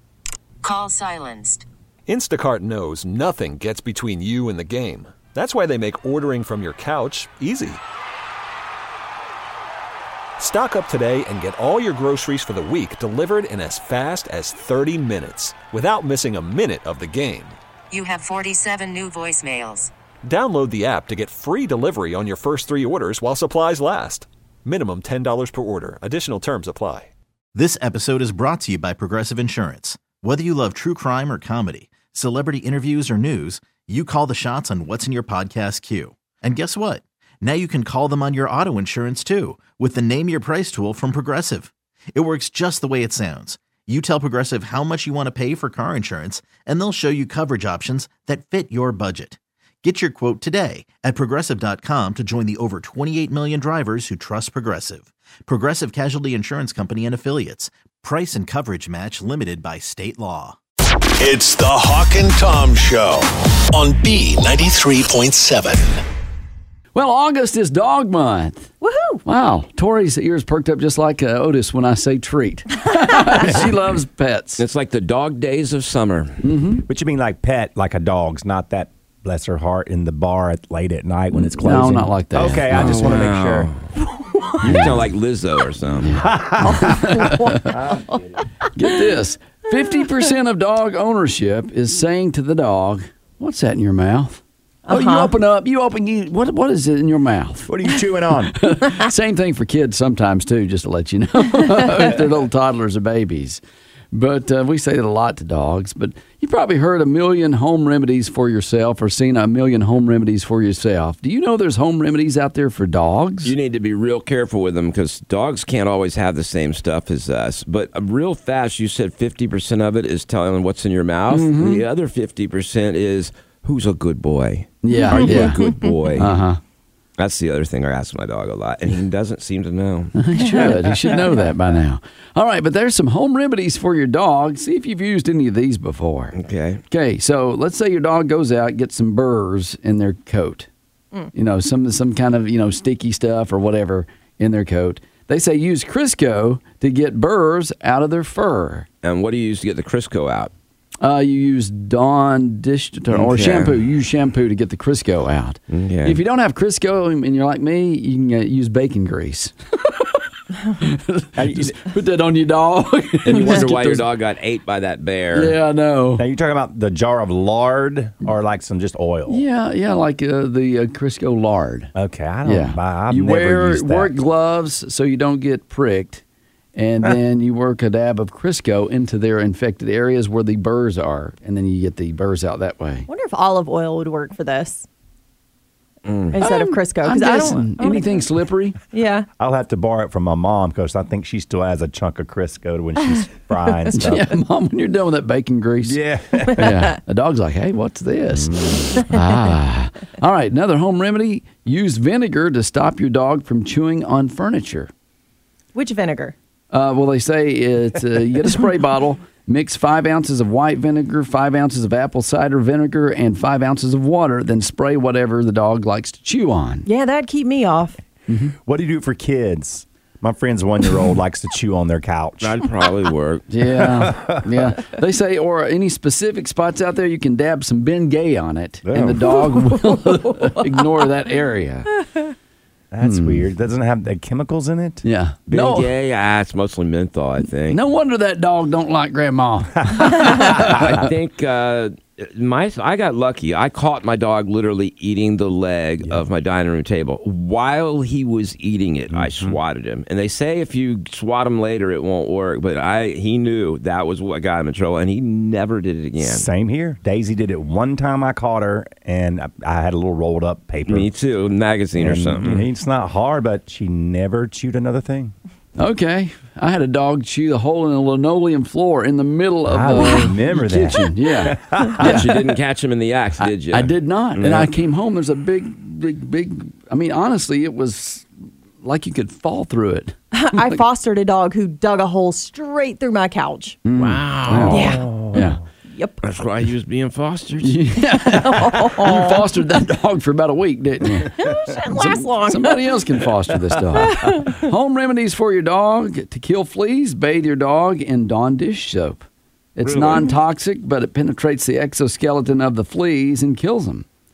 Call silenced. Instacart knows nothing gets between you and the game. That's why they make ordering from your couch easy. Stock up today and get all your groceries for the week delivered in as fast as 30 minutes without missing a minute of the game. You have 47 new voicemails. Download the app to get free delivery on your first three orders while supplies last. Minimum $10 per order. Additional terms apply. This episode is brought to you by Progressive Insurance. Whether you love true crime or comedy, celebrity interviews or news, you call the shots on what's in your podcast queue. And guess what? Now you can call them on your auto insurance too with the Name Your Price tool from Progressive. It works just the way it sounds. You tell Progressive how much you want to pay for car insurance, and they'll show you coverage options that fit your budget. Get your quote today at progressive.com to join the over 28 million drivers who trust Progressive. Progressive Casualty Insurance Company and Affiliates. Price and coverage match limited by state law. It's the Hawk and Tom Show on B93.7. Well, August is dog month. Woohoo! Wow. Tori's ears perked up just like uh, Otis when I say treat. she loves pets. It's like the dog days of summer. But you mean like pet, like a dog's, not that bless her heart in the bar at late at night when it's closing. No, not like that. Okay, I just want to make sure. You sound like Lizzo or something. Get this 50% of dog ownership is saying to the dog, What's that in your mouth? Oh, you open up, you open, you, what, what is it in your mouth? What are you chewing on? Same thing for kids sometimes, too, just to let you know, if they're little toddlers or babies. But uh, we say that a lot to dogs. But you probably heard a million home remedies for yourself or seen a million home remedies for yourself. Do you know there's home remedies out there for dogs? You need to be real careful with them because dogs can't always have the same stuff as us. But uh, real fast, you said 50% of it is telling them what's in your mouth. Mm-hmm. And the other 50% is who's a good boy? Yeah, Are you yeah. Uh-huh. a good boy? uh huh. That's the other thing I ask my dog a lot, and he doesn't seem to know. He should. He should know that by now. All right, but there's some home remedies for your dog. See if you've used any of these before. Okay. Okay, so let's say your dog goes out, gets some burrs in their coat. You know, some some kind of, you know, sticky stuff or whatever in their coat. They say use Crisco to get burrs out of their fur. And what do you use to get the Crisco out? Uh, you use Dawn dish detergent or Okay. shampoo. You use shampoo to get the Crisco out. Okay. If you don't have Crisco and you're like me, you can uh, use bacon grease. now, you, Put that on your dog. And you wonder Get why your those- dog got ate by that bear. Yeah, I know. now you talking about the jar of lard or like some just oil? Yeah, yeah, like uh, the uh, Crisco lard. Okay, I don't Yeah, buy. I've you never wear used that. work gloves so you don't get pricked, and then you work a dab of Crisco into their infected areas where the burrs are, and then you get the burrs out that way. wonder if olive oil would work for this Mm. instead of Crisco. I'm 'cause I don't- guessing I don't anything think- slippery. Yeah. I'll have to borrow it from my mom because I think she still has a chunk of Crisco when she's frying stuff. Yeah, mom, when you're done with that bacon grease. yeah. yeah. The dog's like, hey, what's this? ah. All right, another home remedy use vinegar to stop your dog from chewing on furniture. Which vinegar? Uh, well, they say it's uh, you get a spray bottle, mix five ounces of white vinegar, five ounces of apple cider vinegar, and five ounces of water, then spray whatever the dog likes to chew on. Yeah, that'd keep me off. What do you do for kids? My friend's one year old likes to chew on their couch. That'd probably work. Yeah, yeah. They say, or any specific spots out there, you can dab some Ben Gay on it, and the Damn. dog will ignore that area. That's Hmm. weird. Doesn't it have the chemicals in it? Yeah. Big no, gay, ah, it's mostly menthol, I think. no wonder that dog don't like grandma. I think uh, my I got lucky. I caught my dog literally eating the leg of my dining room table while he was eating it. I swatted him, and they say if you swat him later, it won't work. But I he knew that was what got him in trouble, and he never did it again. Same here. Daisy did it one time. I caught her, and I, I had a little rolled up paper. Me too, magazine or And something. It's not hard, but she never chewed another thing. Okay. I had a dog chew the hole in the linoleum floor in the middle of I the remember that. kitchen. Yeah. But you didn't catch him in the act, did you? I did not. And Yeah. I came home. There's a big, big, big. I mean, honestly, it was like you could fall through it. I fostered a dog who dug a hole straight through my couch. Mm. Wow. Oh. Yeah. Yeah. Yep. That's why he was being fostered. You fostered that dog for about a week, didn't you? last long. Somebody else can foster this dog. Home remedies for your dog to kill fleas, bathe your dog in Dawn dish soap. It's non toxic, but it penetrates the exoskeleton of the fleas and kills them.